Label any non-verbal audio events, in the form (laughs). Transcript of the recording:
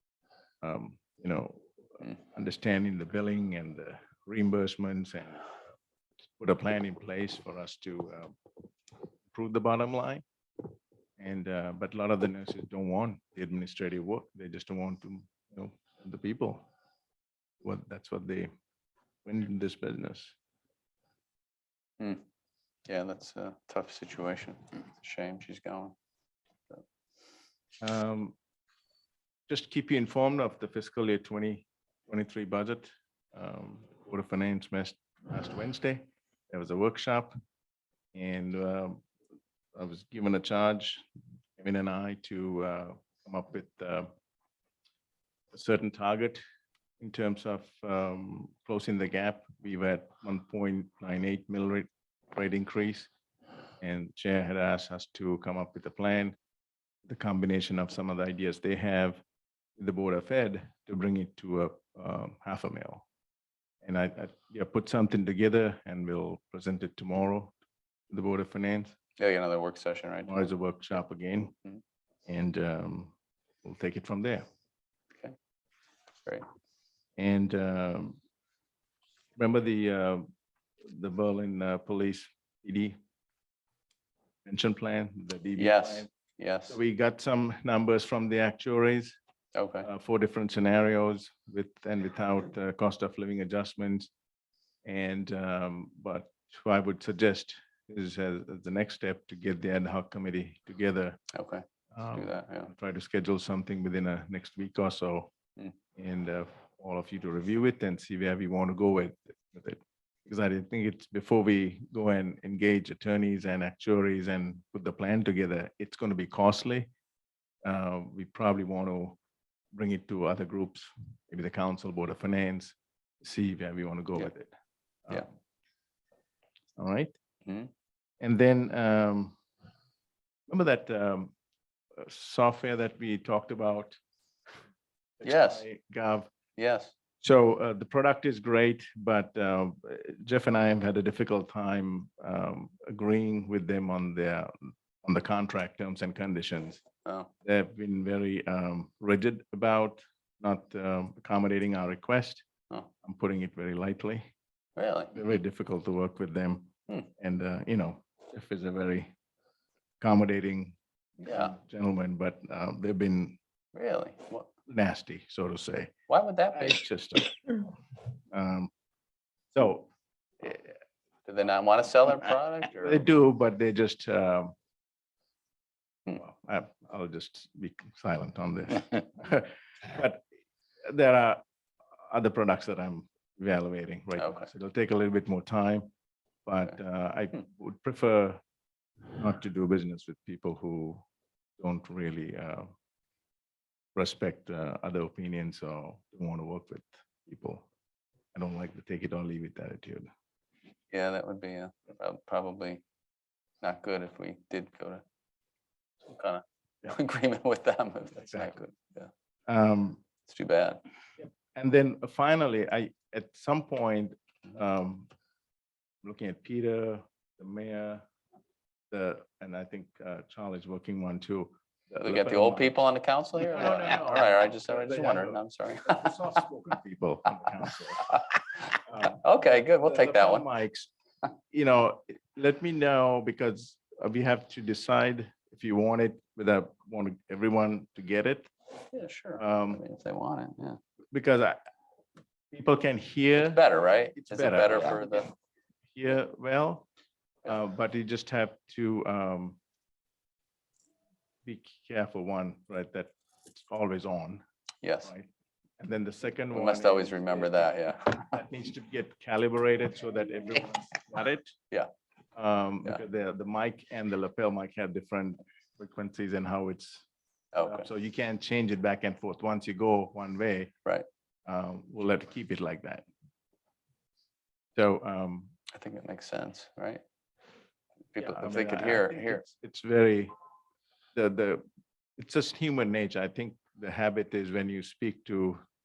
um, you know, Mm. understanding the billing and the reimbursements and uh, put a plan in place for us to um, improve the bottom line. And, uh, but a lot of the nurses don't want the administrative work. They just don't want to, you know, the people. Well, that's what they went in this business. Yeah, that's a tough situation. It's a Shame she's going. Um, Just keep you informed of the fiscal year 2023 budget. Um, Board of Finance met last Wednesday. There was a workshop. And um, I was given a charge, Kevin and I, to uh, come up with uh, a certain target in terms of um, closing the gap. We were at 1.98 mill rate rate increase. And Chair had asked us to come up with a plan the combination of some of the ideas they have, the Board of Ed, to bring it to a um, half a mil. And I, I, yeah, put something together and we'll present it tomorrow, to the Board of Finance, Yeah, you know, the work session, right? tomorrow's a workshop again. Mhm. And um, we'll take it from there. Okay. Great. And um, remember the, uh, the Berlin uh, Police PD pension plan, the DB? Yes, plan? yes. So We got some numbers from the actuaries Okay, uh, four different scenarios with and without uh, cost of living adjustments. And um, but what I would suggest is as as the next step to get the ad hoc committee together. okay. Let's do um, that, yeah. I'll Try to schedule something within a next week or so. Mm. And uh, all of you to review it and see where we want to go with with it. Because I didn't think it's before we go and engage attorneys and actuaries and put the plan together, it's going to be costly. Uh, We probably want to bring it to other groups, maybe the council, board of finance, see where we want to go Yeah. with it. Yeah. Um, All right. Mhm. And then um, remember that um, uh, software that we talked about? Yes. HI Gov. Yes, So uh, the product is great, but uh, Jeff and I have had a difficult time um, agreeing with them on their, on the contract terms and conditions. oh, They've been very um, rigid about not um, accommodating our request. Oh. I'm putting it very lightly. really? They're Very difficult to work with them. Hmm. And, uh, you know, Jeff is a very accommodating Yeah, gentleman, but uh, they've been really? Wha- nasty, so to say. Why would that be? It's just, a- um, so Do they not want to sell their I- product or? (laughs) they do, but they just, um, Hmm. well, I- I'll just be silent on this. (laughs) But there are other products that I'm evaluating right now. Okay. So it'll take a little bit more time, but uh, I Hmm. would prefer not to do business with people who don't really uh, respect uh, other opinions or don't want to work with people. I don't like the take it or leave it attitude. (laughs) Yeah, that would be uh, prob- probably not good if we did go to some kind Yeah. of (laughs) agreement with them. if That's not Exactly. good. Yeah, Um, it's too bad. And then finally, I, at some point, um, looking at Peter, the mayor, the, and I think uh, Charlie's working one too. We got the old people on the council here? (laughs) No, no, or what? no, no. All right, I just, The- I the just wondered, younger- I'm sorry. the (laughs) Soft-spoken people on the council. Um, Okay, good, we'll the- the take that phone one. Mics, you know, let me know because uh, we have to decide if you want it, whether I want everyone to get it. Yeah, sure. I Um, mean, If they want it, yeah. because I, people can hear. It's better, right? It's Is it better, better yeah. for the, Yeah, well, uh, but you just have to, um, be careful, one, right, that it's always on, yes, right? And then the second we one. must always is- remember is that, (laughs) yeah. That needs to get calibrated so that (laughs) everyone's got it. Yeah. Um, Yeah. because the, the mic and the lapel mic have different frequencies and how it's, set up, Okay, so you can't change it back and forth. Once you go one way. Right. Um, we'll let, keep it like that. So, um, I think that makes sense, right? People, Yeah, I if they mean, could I- I hear, think hear, it's- It's very, the, the, it's just human nature. I think the habit is when you speak to